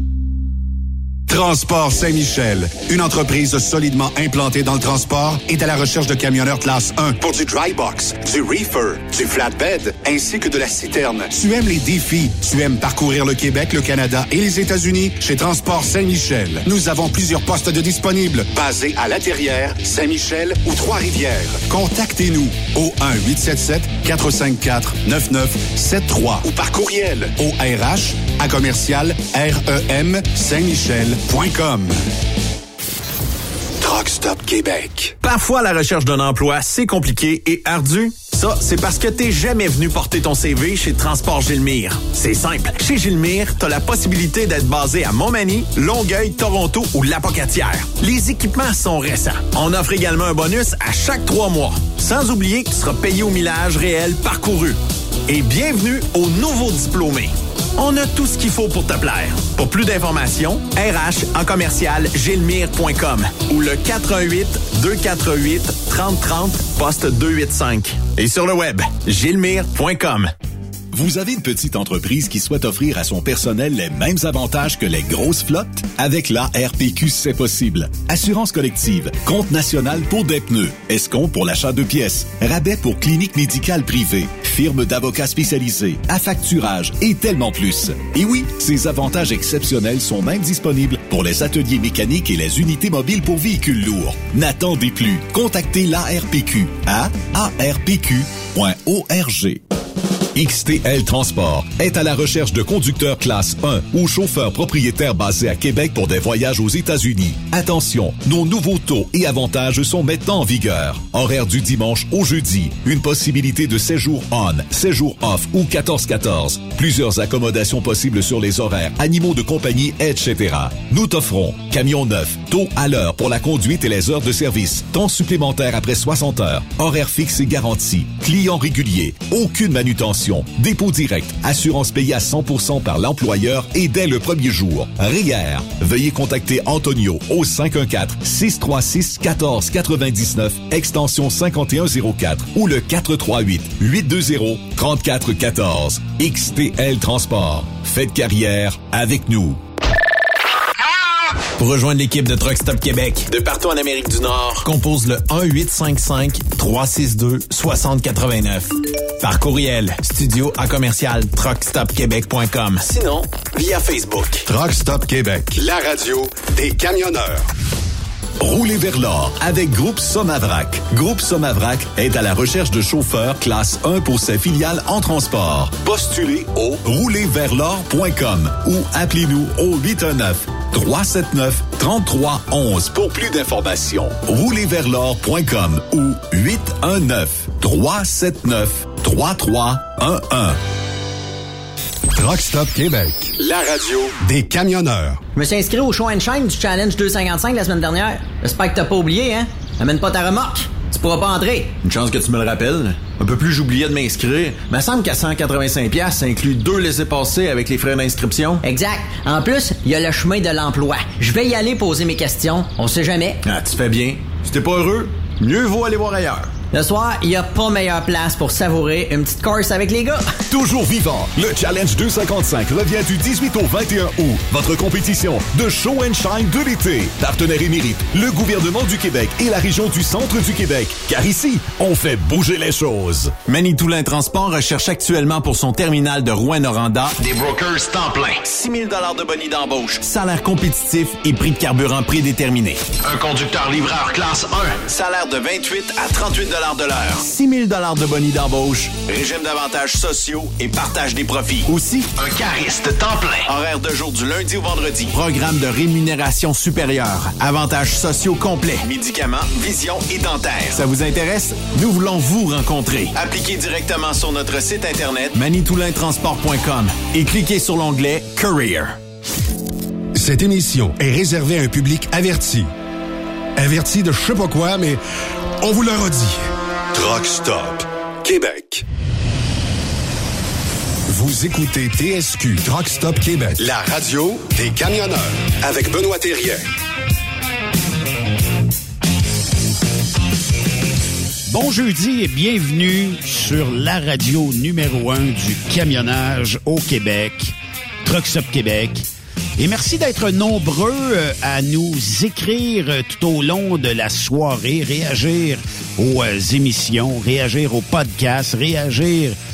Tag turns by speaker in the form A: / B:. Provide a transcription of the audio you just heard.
A: Transport Saint-Michel, une entreprise solidement implantée dans le transport et à la recherche de camionneurs classe 1 pour du dry box, du reefer, du flatbed, ainsi que de la citerne. Tu aimes les défis, tu aimes parcourir le Québec, le Canada et les États-Unis chez Transport Saint-Michel. Nous avons plusieurs postes de disponibles basés à La Terrière, Saint-Michel ou Trois-Rivières. Contactez-nous au 1-877-454-9973 ou par courriel au RH à commercial REM Saint-Michel.com. Truck Stop Québec.
B: Parfois, la recherche d'un emploi, c'est compliqué et ardu. Ça, c'est parce que t'es jamais venu porter ton CV chez Transport Gilmire. C'est simple. Chez Gilmire, t'as la possibilité d'être basé à Montmagny, Longueuil, Toronto ou Lapocatière. Les équipements sont récents. On offre également un bonus à chaque trois mois. Sans oublier que tu seras payé au millage réel parcouru. Et bienvenue aux nouveaux diplômés. On a tout ce qu'il faut pour te plaire. Pour plus d'informations, RH en commercial gilmire.com ou le 418 248 3030 poste 285 et sur le web gilmire.com.
C: Vous avez une petite entreprise qui souhaite offrir à son personnel les mêmes avantages que les grosses flottes? Avec la RPQ, c'est possible. Assurance collective, compte national pour des pneus, escompte pour l'achat de pièces, rabais pour clinique médicale privée, firme d'avocats spécialisés, affacturage et tellement plus. Et oui, ces avantages exceptionnels sont même disponibles pour les ateliers mécaniques et les unités mobiles pour véhicules lourds. N'attendez plus. Contactez l'ARPQ à arpq.org. XTL Transport est à la recherche de conducteurs classe 1 ou chauffeurs propriétaires basés à Québec pour des voyages aux États-Unis. Attention, nos nouveaux taux et avantages sont maintenant en vigueur. Horaire du dimanche au jeudi, une possibilité de séjour on, séjour off ou 14-14. Plusieurs accommodations possibles sur les horaires, animaux de compagnie, etc. Nous t'offrons camion neuf, taux à l'heure pour la conduite et les heures de service, temps supplémentaire après 60 heures, horaire fixe et garanti, client régulier, aucune manutention, dépôt direct, assurance payée à 100% par l'employeur et dès le premier jour. RIER. Veuillez contacter Antonio au 514-636-1499, extension 5104 ou le 438-820-3414. XTL Transport. Faites carrière avec nous.
B: Pour rejoindre l'équipe de Truck Stop Québec, de partout en Amérique du Nord, compose le 1-855-362-6089. Par courriel, studio à commercial truckstopquebec.com. Sinon, via Facebook.
A: Truck Stop Québec, la radio des camionneurs.
C: Roulez vers l'or avec Groupe Somavrac. Groupe Somavrac est à la recherche de chauffeurs classe 1 pour ses filiales en transport. Postulez au roulerversl'or.com ou appelez-nous au 819 379 3311 pour plus d'informations. Roulerversl'or.com ou 819 379 3311.
A: Truck Stop Québec, la radio des camionneurs.
D: Je me suis inscrit au show and shine du Challenge 255 la semaine dernière. J'espère que t'as pas oublié, hein? Amène pas ta remorque. Tu pourras pas entrer.
B: Une chance que tu me le rappelles. Un peu plus j'oubliais de m'inscrire. Mais semble qu'à 185$, ça inclut deux laissés-passer avec les frais d'inscription.
D: Exact. En plus, il y a le chemin de l'emploi. Je vais y aller poser mes questions. On sait jamais.
B: Ah, tu fais bien. Si t'es pas heureux, mieux vaut aller voir ailleurs.
D: Le soir, il n'y a pas meilleure place pour savourer une petite course avec les gars.
C: Toujours vivant, le Challenge 255 revient du 18 au 21 août. Votre compétition de show and shine de l'été. Partenaire émérite, le gouvernement du Québec et la région du centre du Québec. Car ici, on fait bouger les choses.
B: Manitoulin Transport recherche actuellement pour son terminal de Rouen-Noranda des brokers temps plein. 6 000 de bonus d'embauche, salaire compétitif et prix de carburant prédéterminé. Un conducteur livreur classe 1, salaire de 28 à 38 de l'heure. 6 000 de bonus d'embauche, régime d'avantages sociaux et partage des profits. Aussi, un cariste temps plein. Horaire de jour du lundi au vendredi. Programme de rémunération supérieure. Avantages sociaux complets. Médicaments, vision et dentaire. Ça vous intéresse? Nous voulons vous rencontrer. Appliquez directement sur notre site internet manitoulintransport.com et cliquez sur l'onglet Career.
A: Cette émission est réservée à un public averti. Averti de je sais pas quoi, mais on vous le redit. Truck Stop Québec. Vous écoutez TSQ Truck Stop Québec, la radio des camionneurs avec Benoît Thérien.
E: Bon jeudi et bienvenue sur la radio numéro un du camionnage au Québec, Truck Stop Québec. Et merci d'être nombreux euh, à nous écrire euh, tout au long de la soirée, réagir aux euh, émissions, réagir aux podcasts, réagir